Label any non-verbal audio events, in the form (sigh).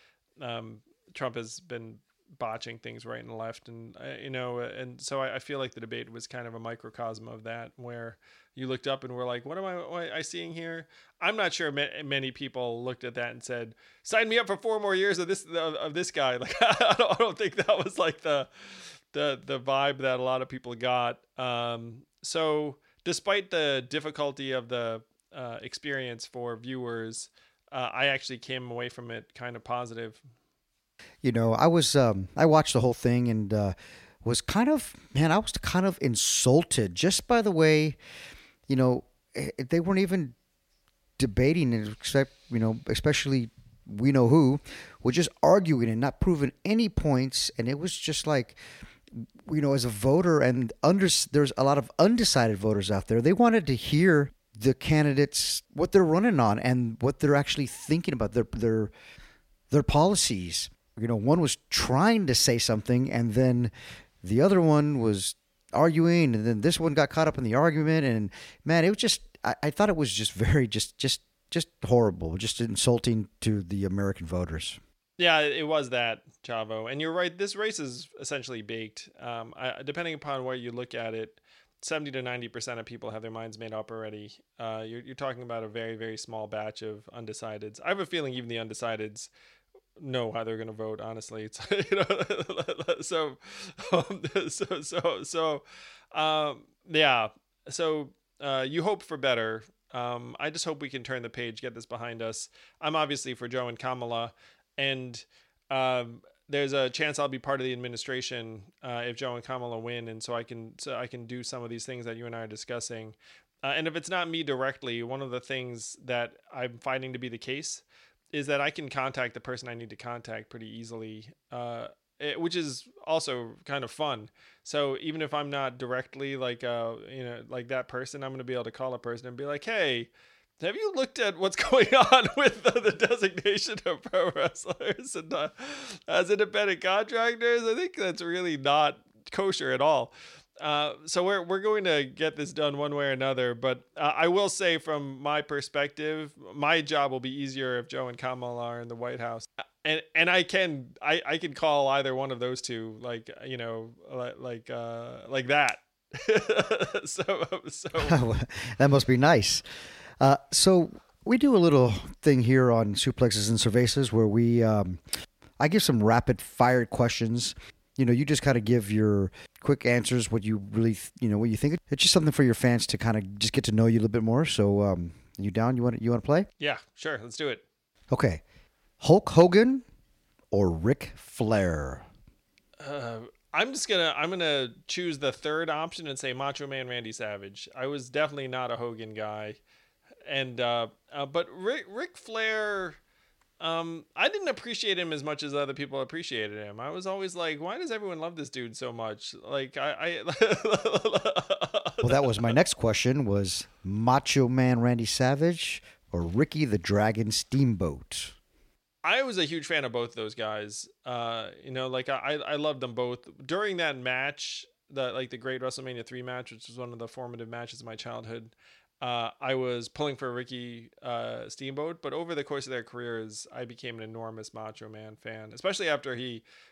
um, Trump has been botching things right and left, and uh, you know, and so I, I, feel like the debate was kind of a microcosm of that, where you looked up and were like, "What am I, what am I seeing here?" I'm not sure many people looked at that and said, "Sign me up for four more years of this of, of this guy." (laughs) Like, (laughs) I don't, I don't think that was like the the the vibe that a lot of people got. Um, so, despite the difficulty of the uh, experience for viewers, uh, I actually came away from it kind of positive. You know, I was um, I watched the whole thing and uh, was kind of man, I was kind of insulted just by the way, you know, eh, they weren't even debating it except you know, especially we know who, were just arguing and not proving any points, and it was just like you know, as a voter, and under, there's a lot of undecided voters out there. They wanted to hear the candidates what they're running on and what they're actually thinking about their their their policies you know, one was trying to say something, and then the other one was arguing, and then this one got caught up in the argument, and man, it was just I, I thought it was just very just just just horrible, just insulting to the American voters. Yeah, it was that Chavo, and you're right. This race is essentially baked. Um, I, depending upon where you look at it, seventy to ninety percent of people have their minds made up already. Uh, you're, you're talking about a very very small batch of undecideds. I have a feeling even the undecideds know how they're going to vote. Honestly, it's (laughs) you know, (laughs) so um, (laughs) so so so um, yeah. So uh, you hope for better. Um, I just hope we can turn the page, get this behind us. I'm obviously for Joe and Kamala, and um, there's a chance I'll be part of the administration uh, if Joe and Kamala win, and so I can so I can do some of these things that you and I are discussing. Uh, and if it's not me directly, one of the things that I'm finding to be the case is that I can contact the person I need to contact pretty easily, uh, it, which is also kind of fun. So even if I'm not directly like uh you know like that person, I'm gonna be able to call a person and be like, hey. Have you looked at what's (laughs) going on with the, the designation of pro wrestlers (laughs) and uh, as independent contractors? I think that's really not kosher at all. Uh, so we're we're going to get this done one way or another. But uh, I will say, from my perspective, my job will be easier if Joe and Kamala are in the White House, and and I can I I can call either one of those two, like you know, like like uh, like that. (laughs) so so (laughs) that must be nice. Uh, so we do a little thing here on suplexes and cervezas where we um, I give some rapid fire questions you know, you just kind of give your quick answers, what you really, you know, what you think. It's just something for your fans to kind of just get to know you a little bit more. So, um, you down? You want you want to play? Yeah, sure. Let's do it. Okay, Hulk Hogan or Ric Flair? Uh, I'm just gonna I'm gonna choose the third option and say Macho Man Randy Savage. I was definitely not a Hogan guy, and uh, uh but Ric Ric Flair um, I didn't appreciate him as much as other people appreciated him. I was always like, why does everyone love this dude so much? Like, I. I (laughs) well, that was my next question: was Macho Man Randy Savage or Ricky the Dragon Steamboat? I was a huge fan of both those guys. Uh, you know, like I, I loved them both during that match, the like the Great WrestleMania three match, which was one of the formative matches of my childhood uh, I was pulling for Ricky uh, Steamboat, but over the course of their careers, I became an enormous Macho Man fan, especially after he